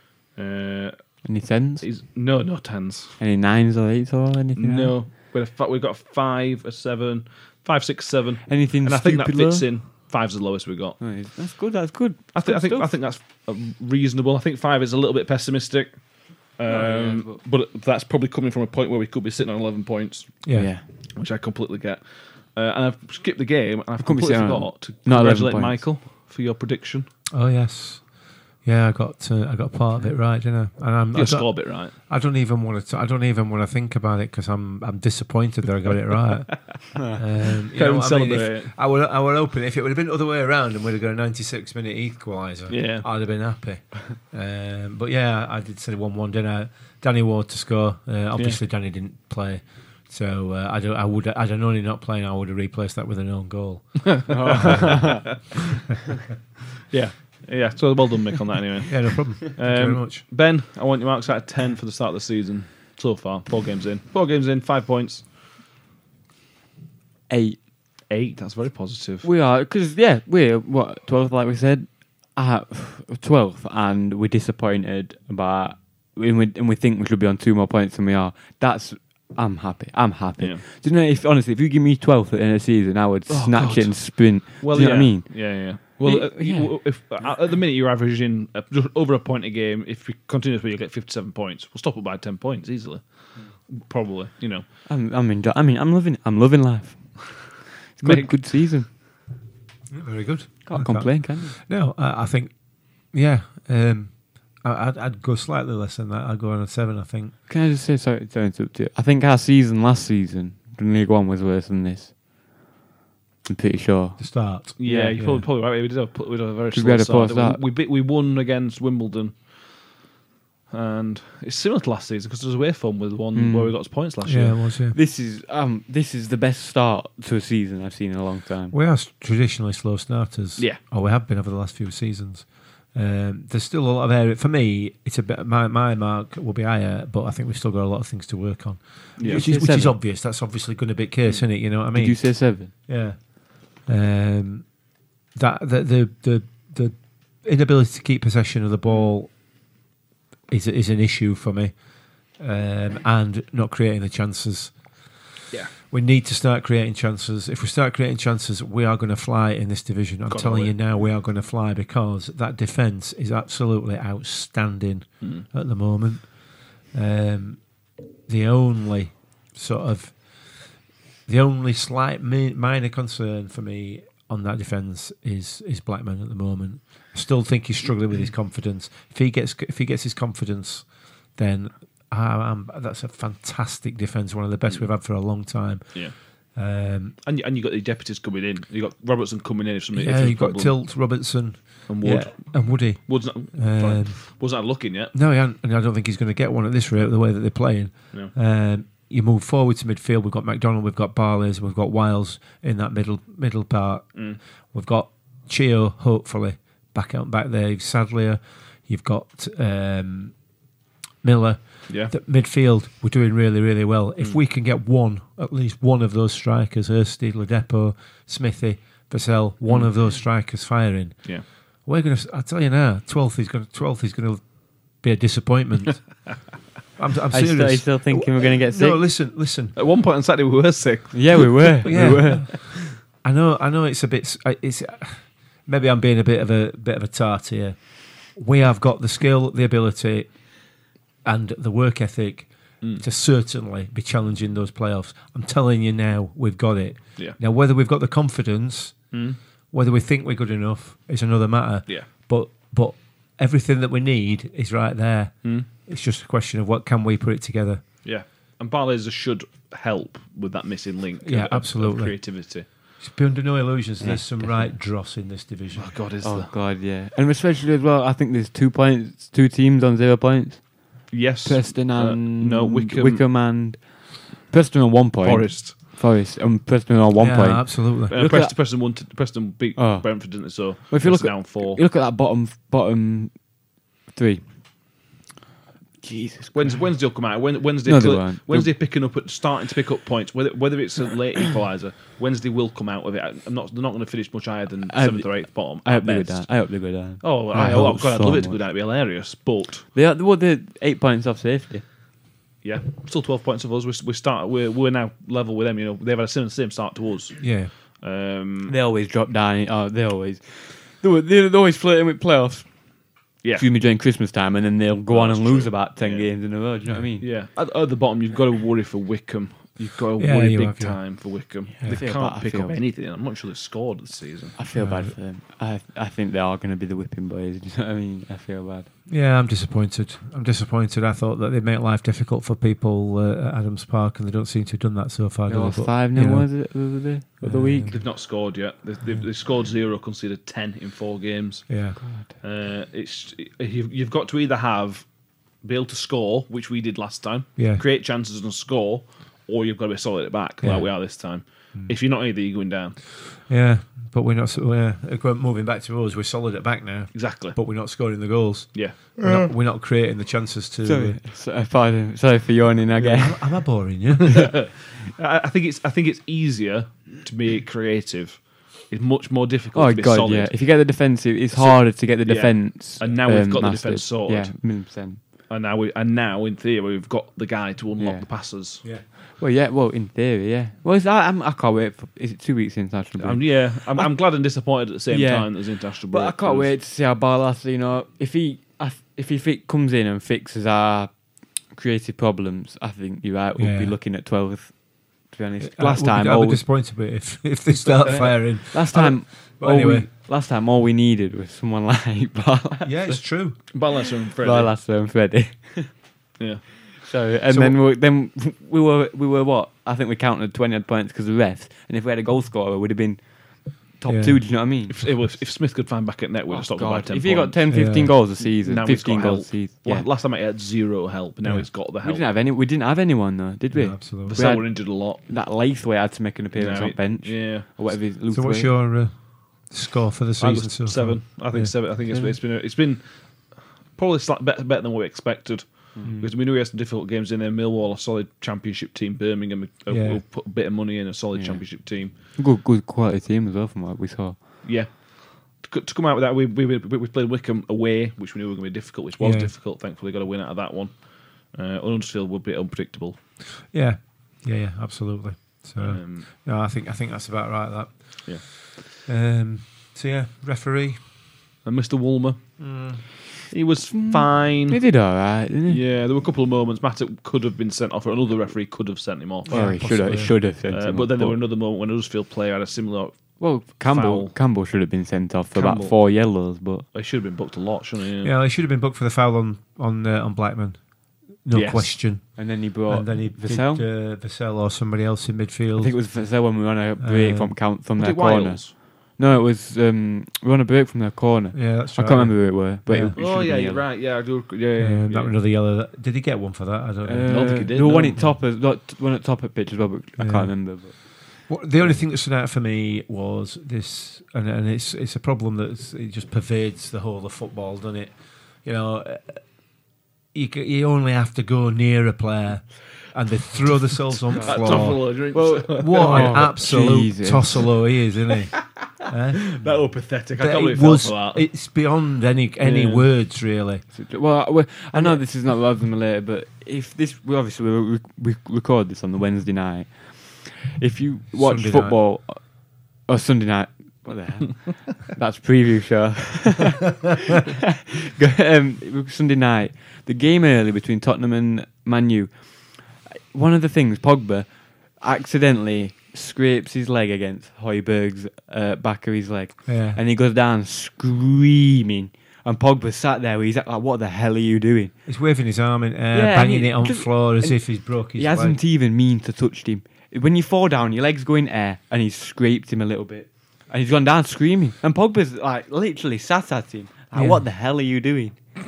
uh, any tens, is no no tens. any nines or eights or anything? like No, we had a fi- we got a five, a seven, five, six, seven, that? anything. and I think that stupid low? fits in. Five's the lowest we got. Oh, it's- That's good. That's good. I think I Good think I stuff. think that's uh, reasonable. I think five is a little bit pessimistic, um, No, Oh, yeah, but that's probably coming from a point where we could be sitting on eleven points, Yeah. yeah. which I completely get. Uh, and I've skipped the game, and I've could be completely sitting on forgot to not 11 congratulate points. Michael for your prediction. Oh yes. Yeah, I got uh, I got part of it right, didn't I? And I'm, I, You don't, scored it right. I don't even want to. I don't even want to think about it because I'm I'm disappointed that I got it right. um, you Go know and what I mean? If- celebrate. I would I would open if it would have been the other way around and we'd have got a 96 minute equaliser. Yeah. I'd have been happy. um, but yeah, I did say one one dinner. Danny Ward to score. Uh, obviously, Danny didn't play. So uh, I don't. I would. I'd have known he not playing. I would have replaced that with an own goal. Oh. yeah. Yeah, so well done, Mick, on that anyway. Yeah, no problem. Thank you very Um, much. Ben, I want your marks out of 10 for the start of the season so far. Four games in. Four games in, five points. Eight. Eight, that's very positive. We are because yeah, we're what twelfth, like we said, uh, twelfth, and we're disappointed about, and we, and we think we should be on two more points than we are. That's I'm happy. I'm happy. Yeah. Do you know if honestly, if you give me twelfth at the end of the season, I would Oh, snatch God. it and spin. Well, Do you yeah. know what I mean? Yeah, yeah. Well, Y- uh, you- yeah. if uh, at the minute you're averaging uh, just over a point a game, if you continue this way, you'll get 57 points. We'll stop it by 10 points easily. Probably, you know. I'm, I'm enjoy- I mean, I'm loving. I'm loving life. It's good. Mick. Good season. Very good. Can't Okay. complain, can you? No, I, I think. Yeah, um, I, I'd, I'd go slightly less than that. I'd go on a seven. I think. Can I just say sorry? Don't interrupt you. I think our season last season in League One was worse than this. I'm pretty sure. The start. Yeah, Yeah, you're yeah. probably, probably right. We did have, we did have a very Did we slow have a poor start. start? We, we, beat, we won against Wimbledon. And it's similar to last season because there was a way form with one Mm. where we got us points last Hmm. Yeah, year. it was. Yeah. This is um this is the best start to a season I've seen in a long time. We are s- traditionally slow starters. Yeah. Or we have been over the last few seasons. Um, there's still a lot of area. For me, it's a bit. My, my mark will be higher, but I think we've still got a lot of things to work on, Yeah. which is You say which is seven? obvious. That's obviously going to be the case, isn't it? You know what I mean? Did you say seven? yeah. Um, that the, the the the inability to keep possession of the ball is is an issue for me, um, and not creating the chances. Yeah. We need to start creating chances. If we start creating chances, we are going to fly in this division. I'm God, telling will you we? now, we are going to fly because that defence is absolutely outstanding Mm. at the moment. Um, the only sort of the only slight mi- minor concern for me on that defence is is Blackman at the moment. I still think he's struggling with his confidence. If he gets if he gets his confidence, then I, I'm, that's a fantastic defence, one of the best we've had for a long time. Yeah. Um, And you, and you got the deputies coming in. You got Robertson coming in if something. if yeah, there's a you've got problem. Tilt, Robertson, and Wood. yeah, and Woody. Wood's not Um, wasn't that looking yet. no, he hadn't, and I don't think he's going to get one at this rate, the way that they're playing. No. Um, you move forward to midfield. We've got McDonald, we've got Barley's, we've got Wiles in that middle middle part. Mm. We've got Chio, hopefully back out back there. You've Sadlier, you've got um, Miller. Yeah. Mm. The midfield, we're doing really really well. If we can get one, at least one of those strikers, Ersteed, Ladepo, Smithy, Vassell, Mm. one of those strikers firing, Yeah. we're going to. I tell you now, twelfth is going. Twelfth is going to be a disappointment. I'm, I'm I serious. still, I still thinking we're gonna get No, six. listen, listen. At one point on Saturday we were sick. yeah, we were. Yeah. We were. I know, I know. It's a bit. It's maybe I'm being a bit of a bit of a tart here. We have got the skill, the ability, and the work ethic Mm. to certainly be challenging those playoffs. I'm telling you now, we've got it. Yeah. Now, whether we've got the confidence, Mm. whether we think we're good enough, is another matter. Yeah. But but everything that we need is right there. It's just a question of what can we put it together. Yeah. And Barley's should help with that missing link. Yeah, of- of- absolutely. Of creativity. It's been under no illusions. There's some right dross in this division. God, is Oh god, yeah. And especially as well, I think there's two points, two teams on zero points. yes. Preston Uh, and no Wickham, Wickham and Preston on one point. Forest. Forest and Preston on one yeah, point. absolutely. Uh, Look Preston, at- Preston won. T- Preston beat Oh. Brentford, didn't they? So Well, if you that's look at- down four. You look at that bottom bottom three. Jesus. Wednesday, Wednesday will come out. Wen- Wednesday, No, they cl- won't. Wednesday picking up at starting to pick up points. Whether whether it's a late equaliser, Wednesday will come out with it. I- I'm not. They're not going to finish much higher than I- seventh or eighth bottom. I at hope they go best. down. I hope they go down. Oh, I I, oh, hope God, I'd love it to so go down. It'd be hilarious. But They are well, they're eight points off safety. yeah, still 12 points of us. We, we start. We're, we're now level with them. You know, they've had a similar same start to us. Yeah. Um, They always drop down. Oh, they always they were, they're always flirting with playoffs. yeah, Excuse me during Christmas time, and then they'll go on That's and lose true. about ten Yeah. games in a row. Do you know what I mean? yeah. At, at the bottom, you've got to worry for Wickham. You've got to Yeah, worry you big have, yeah. time for Wickham. Yeah. I They feel can't bad, I pick feel up bad. anything. I'm not sure they've scored this season. I feel Uh, bad for them. I I think they are going to be the whipping boys. You know what I mean? I feel bad. Yeah, I'm disappointed. I'm disappointed. I thought that they'd make life difficult for people uh, at Adams Park, and they don't seem to have done that so far. They do they? lost But, five you know, nil was it the other, day, the other Uh, week? Um, They've not scored yet. They've, they've, they've scored zero, conceded ten in four games. Yeah, God. Uh, it's you've, you've got to either have be able to score, which we did last time, yeah. create chances and score, or you've got to be solid at back, Yeah. Hmm. like we are this time. If you're not either, you're going down. Yeah, but we're not. so- We're we're moving back to us. We're solid at back now, Exactly. but we're not scoring the goals. Yeah. We're, not, we're not creating the chances to. Sorry, sorry, pardon, sorry for yawning again. am, am I boring you? I, I think it's I think it's easier to be creative. It's much more difficult Oh to be god, solid. yeah. If you get the defensive, it's So- harder to get the yeah. defense. um, And now we've got the mastered. defense sorted. Yeah, million percent. And now we and now in theory we've got the guy to unlock Yeah. the passes. yeah. Well, yeah. Well, in theory, yeah. Well, it's, I, I'm, I can't wait. For, is it two weeks since national break? Um, yeah, I'm, I'm glad and disappointed at the same Yeah. time as international but break, I can't 'cause- wait to see how Barlas, you know, if he, I, th- if he fi- comes in and fixes our creative problems, I think you're right. We'll be Yeah. looking at 12th. To be honest, I- Uh, last we'll be- time, I'll all be we, disappointed with it if if they start firing. last time, But all anyway, we, last time, all we needed was someone like Barlas, yeah, it's true. Ballas and Freddie. Barlas and Freddie. Yeah. So and So then we then we were we were what I think we counted twenty odd points because of the refs, and if we had a goal scorer, we'd have been top Yeah. two. Do you know what I mean? If, if, if Smith could find back at net, we'd Oh, have stopped them by God. ten. if you got points. 10, 15 Yeah. goals a season, Now he's got fifteen goals a help. season. La- Yeah. last time I had zero help. Now Yeah. he's got the we help. didn't have any. We didn't have anyone though, did we? Yeah, absolutely. Vassell had- were injured a lot. That Lathway had to make an appearance No, on it- bench Yeah. or whatever. His, So, what's Luthway. your uh, score for the I season? was so far? seven. I think Yeah. seven. I think it's, Yeah. it's been it's been probably slightly better, better than what we expected Mm. because we knew we had some difficult games in there. Millwall, a solid championship team. Birmingham, uh, Yeah. we'll put a bit of money in a solid Yeah. championship team. good, good quality team as well from what we saw. Yeah. To co- To come out with that, we we, we, we played Wickham away, which we knew were going to be difficult, which was Yeah. difficult. Thankfully, got a win out of that one. Uh, Huddersfield were a bit unpredictable. Yeah, yeah, yeah, absolutely. So Um, no, I think I think that's about right. Yeah. That. Yeah. Um, so yeah, referee. and Mr. Woolmer, Mm. he was fine. They did all right, didn't they? Hmm. Yeah, there were a couple of moments. Matic could have been sent off, or another referee could have sent him off. Well, he Yeah, should have. possibly. He should have. sent Uh, him but off, then there were another moment when a Huddersfield player had a similar. well, Campbell, foul. Campbell should have been sent off for Campbell. about four yellows, but They should have been booked a lot, shouldn't they? Yeah, he should have been booked for the foul on on uh, on Blackman. No Yes. question. and then he brought and then he Vassell. did uh, Vassell or somebody else in I think midfield. it was Vassell when we were on a break Uh, from count from Was their it corner. Wiles? No, it was um, we were on a break from their corner. Yeah, that's I right. can't remember who it were, but Yeah. it, it should Oh have yeah, been you're yellow. right. Yeah, I do. Yeah, Yeah, yeah. that was another yellow. That- Did he get one for that? I don't know. Uh, don't think he did, There were one no. at top as not one at top at pitch as well, but I Yeah. can't remember. But What, the only thing that stood out for me was this, and, and it's it's a problem that it just pervades the whole of football, doesn't it? You know, uh, you, c- you only have to go near a player, and they throw themselves on the That floor. Toffolo drinks. What an Oh, absolute Jesus. tossolo he is, isn't he? Eh? that was pathetic. I But can't it believe he was, fell for that. it's beyond any any Yeah. words, really. So- well, I- well, I know this is not rather than later, but if this we obviously we, we, we record this on the Wednesday night. If you watch Sunday night. football or Sunday night, what the hell? That's preview show. Go- um, Sunday night, the game early between Tottenham and Manu. One of the things Pogba accidentally scrapes his leg against Hoiberg's uh, back of his leg Yeah. and he goes down screaming. And Pogba sat there, he's like, "What the hell are you doing?" He's waving his arm in air, Yeah, and banging he it on the doesn't- floor as and if he's broke his he leg. hasn't even mean to touch him. When you fall down, your legs go in air, and he's scraped him a little bit, and he's gone down screaming. And Pogba's like literally sat at him, like, Yeah. "What the hell are you doing?"